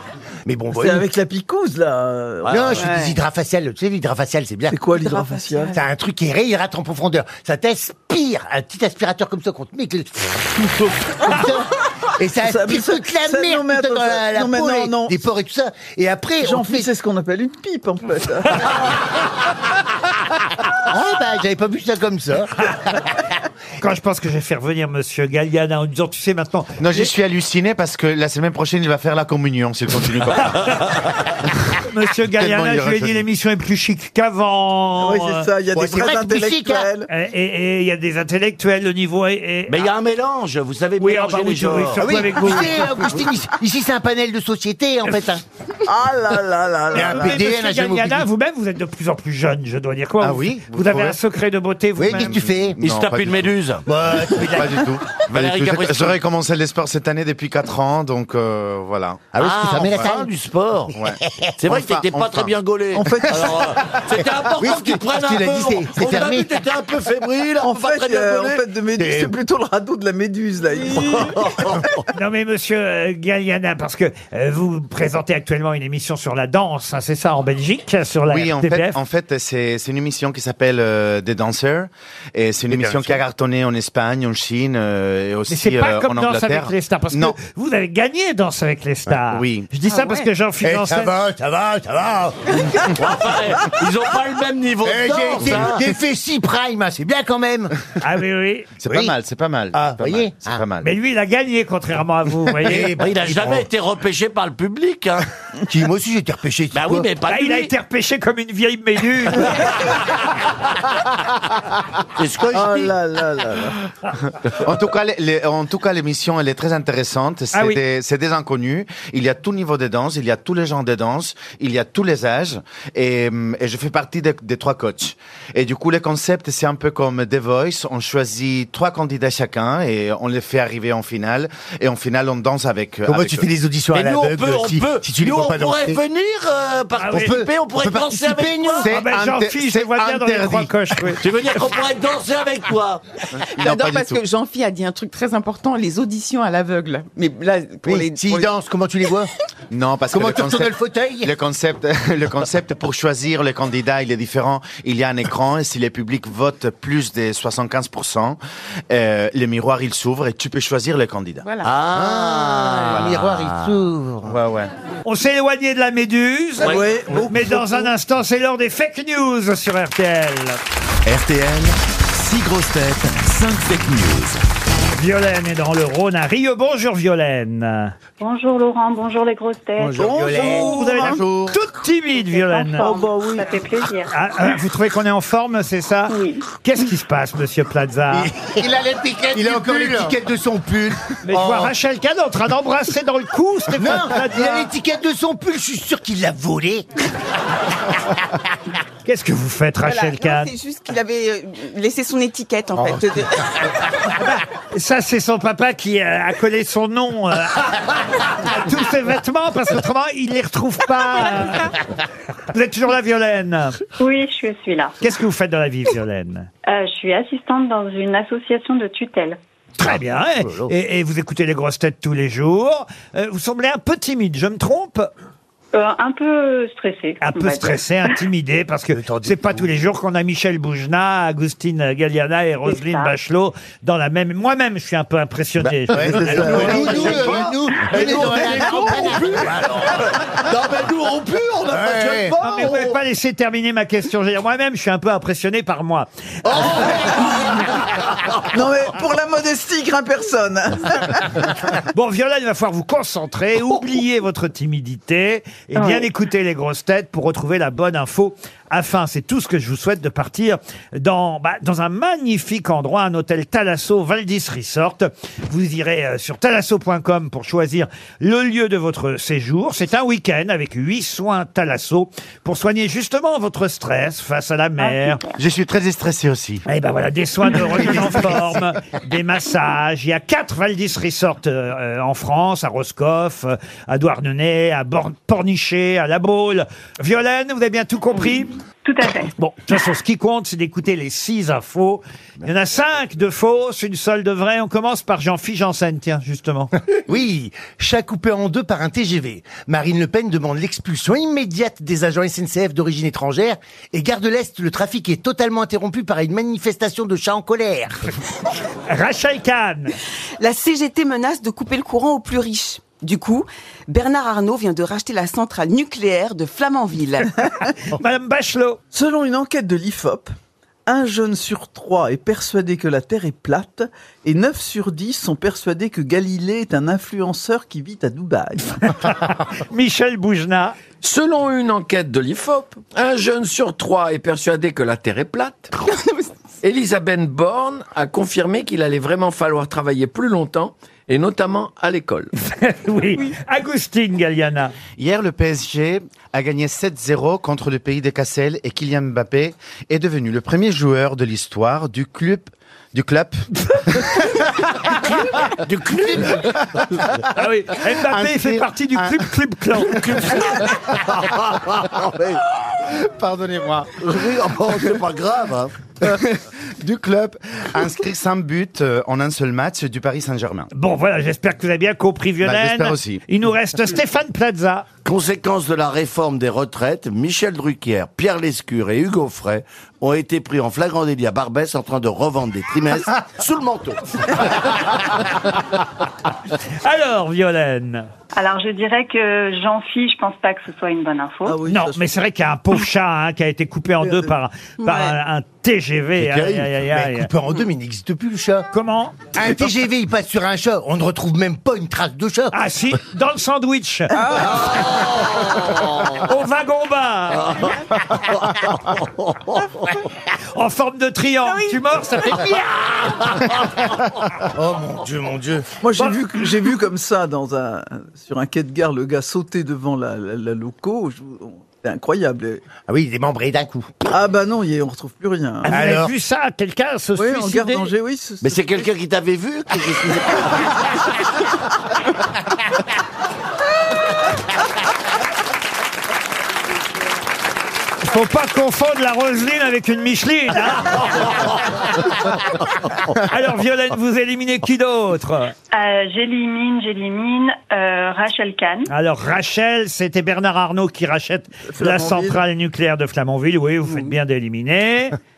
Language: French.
Mais bon, C'est avec la picouse, là. Ah, non, je suis des hydrafaciales. Tu sais, l'hydrafacial, c'est bien. C'est quoi l'hydrafacial C'est un truc qui réhydrate en profondeur. Ça t'aspire. Un petit aspirateur comme ça qu'on te met. que- Comme ça. Et ça Ça- aspire ça- toute la ça- merde non, mais putain, dans attends, la, la non, mais peau, non, les- non. les pores et tout ça. Et après, J'en on fait... fais, c'est ce qu'on appelle une pipe, en fait. Ah bah, j'avais pas vu ça comme ça. Quand je pense que je vais faire venir monsieur Galliana en lui disant, tu sais maintenant... Non, je suis halluciné parce que la semaine prochaine, il va faire la communion s'il continue comme ça. Monsieur Galliana, Tellement il je lui ai dit aurait- l'émission est plus chic qu'avant. Oui, c'est ça, il y a des vrais intellectuels. hein. Et- Et et il y a des intellectuels, le niveau est. Mais il y a un mélange, vous savez Oui, mélanger ah bah oui, les genres. oui, surtout Ah oui, avec vous. tu sais, Augustine, ici, ici, c'est un panel de société, en fait. hein. Ah là là là Il y a là un là. Mais PDN, monsieur un jeune Galliana, mobilité. vous-même, vous êtes de plus en plus jeune, je dois dire quoi. Ah vous- oui, Vous, vous avez trouvez un secret de beauté, vous Oui, qu'est-ce que tu fais Il se Non, tape pas une du méduse. Bah, tu fais de la- Pas du tout. Valérie Pas du tout. Caprisky. J'aurais commencé le sport cette année depuis 4 ans, donc euh, voilà. Ah oui, parce que ça met la enfin. salle. du sport. Ouais. C'est vrai que Enfin, t'étais pas enfin. très bien gaulé. En fait- Alors, euh, c'était important Oui, que tu prennes parce un qu'il a peu. dit, c'est- c'est on a fermé. vu que t'étais un peu fébrile, En un peu pas fait, très bien euh, gaulé. en fait, de méduse, c'est plutôt le radeau de la méduse, là. non, mais monsieur euh, Galliana, parce que euh, vous présentez actuellement une émission sur la danse, hein, c'est ça, en Belgique, sur la Oui, en TPF. fait, en fait c'est c'est une émission qui s'appelle euh, Des danseurs et c'est une émission qui a cartonné en Espagne, en Chine euh, et aussi Mais c'est pas euh, comme en Danse Angleterre. avec les stars, parce non. Euh, que vous avez gagné Danse avec les stars. Oui. Je dis Ah ça parce que Eh, Jean-Philippe ça Janssen- va, ça va, ça va. Ils ont pas le même niveau Eh, de j'ai- danse. j'ai- hein. J'ai fait 6 prime, hein, c'est bien quand même. Ah oui, oui. C'est Oui. pas mal, c'est pas mal. Ah, c'est pas voyez mal, C'est pas mal. Mais lui, il a gagné, contrairement à vous, vous voyez. Eh ben, Bah, il a ils jamais sont- été repêché par le public. hein. Qui, moi aussi, j'ai été repêché. Bah oui, mais pas Bah, lui. il a été repêché comme une vieille méduse. C'est ce que je Oh dis. là là là là. En tout cas, les- les- en tout cas, l'émission elle est très intéressante. C'est Ah oui. des, c'est des inconnus. Il y a tout niveau de danse, il y a tous les genres de danse, il y a tous les âges. Et, hum, et je fais partie des, des trois coachs. Et du coup, le concept c'est un peu comme The Voice. On choisit trois candidats chacun et on les fait arriver en finale. Et en finale, on danse avec. Comment avec tu eux. fais les auditions à Mais nous, on l'aveugle peut, on si, peut. si tu les nous, vois on pas pourrait danser venir euh, participer, peut- on pourrait Ah on peut danser avec participer, toi. C'est Ah ben, inter- Jean-Philippe, je c'est le vois bien dans les trois interdit. coches, oui. Tu veux dire qu'on pourrait danser avec toi Non, J'adore pas du parce tout. que Jean-Phi a dit un truc très important, les auditions à l'aveugle. Mais là, pour Oui, les... S'ils pour les- dansent, comment tu les vois Non, parce Comment que tu le retournes le concept, fauteuil le concept, le concept pour choisir le candidat, il est différent. Il y a un écran et si le public vote plus de 75%, euh, le miroir il s'ouvre et tu peux choisir le candidat. Voilà. Ah, Le miroir, il s'ouvre. Ouais, ouais. On s'est éloigné de la méduse. Ouais. Ouais, beaucoup, Mais dans un beaucoup. instant, c'est l'heure des fake news sur RTL. RTL, 6 grosses têtes, 5 fake news. Violaine est dans le Rhône à Rio. Bonjour Violaine. Bonjour Laurent, bonjour les grosses têtes. Vous avez l'air toute timide Violaine. Oh, bah oui. Ça fait plaisir. Ah, ah, vous trouvez qu'on est en forme, c'est ça Oui. Qu'est-ce qui se passe, monsieur Plaza Il a l'étiquette Il a du encore pull. l'étiquette de son pull. Oh. Mais je vois Rachel Kahn en train d'embrasser dans le cou Stéphane Non, Plaza. il a l'étiquette de son pull, je suis sûr qu'il l'a volé. Qu'est-ce que vous faites, Voilà. Rachel Non, Kahn Oh. C'est juste qu'il avait euh, laissé son étiquette, en fait. Euh, Ça, c'est son papa qui euh, a collé son nom euh, à tous ses vêtements parce qu'autrement, il les retrouve pas. euh. Vous êtes toujours là, Violaine Oui, je suis là. Qu'est-ce que vous faites dans la vie, Violaine Euh, je suis assistante dans une association de tutelle. Très bien. Ah, hein. Et, et vous écoutez les grosses têtes tous les jours. Euh, vous semblez un peu timide, je me trompe Euh, un peu stressée. un peu stressé, intimidé, parce que c'est pas tous les jours qu'on a Michel Boujna, Agustine Galliana et Roselyne ça. Bachelot dans la même. Moi-même, je suis un peu impressionné. Bah, ouais, Je vous c'est le ça. dis. Ouais, Nous, nous, euh, nous, Elle nous, est on dans la est cons, on pue. Non, mais nous, on pue, on n'a pas de Ouais. jeune Non, mais vous m'avez pas laissé terminer ma question. Je veux dire, Moi-même, je suis un peu impressionné par moi. Non mais pour la modestie, craint personne. Bon, Violaine, il va falloir vous concentrer, Oh. oublier votre timidité Ah et bien écouter les grosses têtes pour retrouver la bonne info. Afin, c'est tout ce que je vous souhaite de partir dans, bah, dans un magnifique endroit, un hôtel Thalasso Valdis Resort. Vous irez euh, sur thalasso.com pour choisir le lieu de votre séjour. C'est un week-end avec huit soins Thalasso pour soigner justement votre stress face à la mer. Ah, Je suis très stressé aussi. Eh ben voilà, des soins de remise en forme, des massages. Il y a quatre Valdis Resorts euh, euh, en France, à Roscoff, euh, à Douarnenez, à Bor- Pornichet, à La Baule. Violaine, vous avez bien tout compris Tout à fait. Bon, de toute façon, ce qui compte, c'est d'écouter les six infos. Il y en a cinq de fausses, une seule de vraie. On commence par Jean-Philippe Janssen, tiens, justement. Oui, chat coupé en deux par un TGV. Marine Le Pen demande l'expulsion immédiate des agents SNCF d'origine étrangère et garde l'Est, le trafic est totalement interrompu par une manifestation de chats en colère. Rachel Kahn La CGT menace de couper le courant aux plus riches. Du coup, Bernard Arnault vient de racheter la centrale nucléaire de Flamanville. Madame Bachelot. Selon une enquête de l'IFOP, un jeune sur trois est persuadé que la Terre est plate et 9 sur 10 sont persuadés que Galilée est un influenceur qui vit à Dubaï. Michel Boujna. Selon une enquête de l'IFOP, un jeune sur trois est persuadé que la Terre est plate. Elisabeth Borne a confirmé qu'il allait vraiment falloir travailler plus longtemps, et notamment à l'école. oui, Agustine Galliana. Hier, le PSG a gagné 7-0 contre le pays de Cassel et Kylian Mbappé est devenu le premier joueur de l'histoire du club du club du club Ah oui, Mbappé Un- fait partie du un- club club clan. Pardonnez-moi. Oui, oh, bon, c'est pas grave. hein. du club inscrit 5 buts euh, en un seul match du Paris Saint-Germain. Bon, voilà, j'espère que vous avez bien compris, Violaine. Bah, j'espère aussi. Il nous reste Stéphane Plaza. Conséquence de la réforme des retraites, Michel Drucker, Pierre Lescure et Hugo Frey ont été pris en flagrant délit à Barbès en train de revendre des Ah, trimestres sous le manteau. Alors, Violaine. Alors, je dirais que j'en fiche, je pense pas que ce soit une bonne Ah info. non, mais c'est vrai qu'il y a un pauvre chat hein, qui a été coupé en deux par, par Ouais. un, un TGV. C'est terrible. Aïe, aïe, aïe, aïe. Mais coupé en deux, mais il n'existe plus le chat. Comment Un TGV, il passe sur un chat, on ne retrouve même pas une trace de chat. Ah. Ah si, dans le sandwich. Au wagon bar. Ah. en forme de triangle. Tu mords, ça fait Oh mon dieu, mon dieu. Moi, j'ai vu, que- j'ai vu comme ça dans un, sur un quai de gare le gars sauter devant la, la, la loco. Je- on- C'est incroyable. Ah oui, il est démembré d'un coup. Ah bah non, il y a- on retrouve plus rien. Ah, vous avez vu ça Quelqu'un se Oui, en garde suicider d'Angers, oui. ce- Mais c'est quelqu'un qui t'avait vu que je suis- Faut pas confondre la Roselyne avec une Micheline. hein. Alors, Violaine, vous éliminez qui d'autre Euh, j'élimine, j'élimine euh, Rachel Kahn. Alors Rachel, c'était Bernard Arnault qui rachète la Flamanville. centrale nucléaire de Flamanville. Oui, vous faites bien d'éliminer.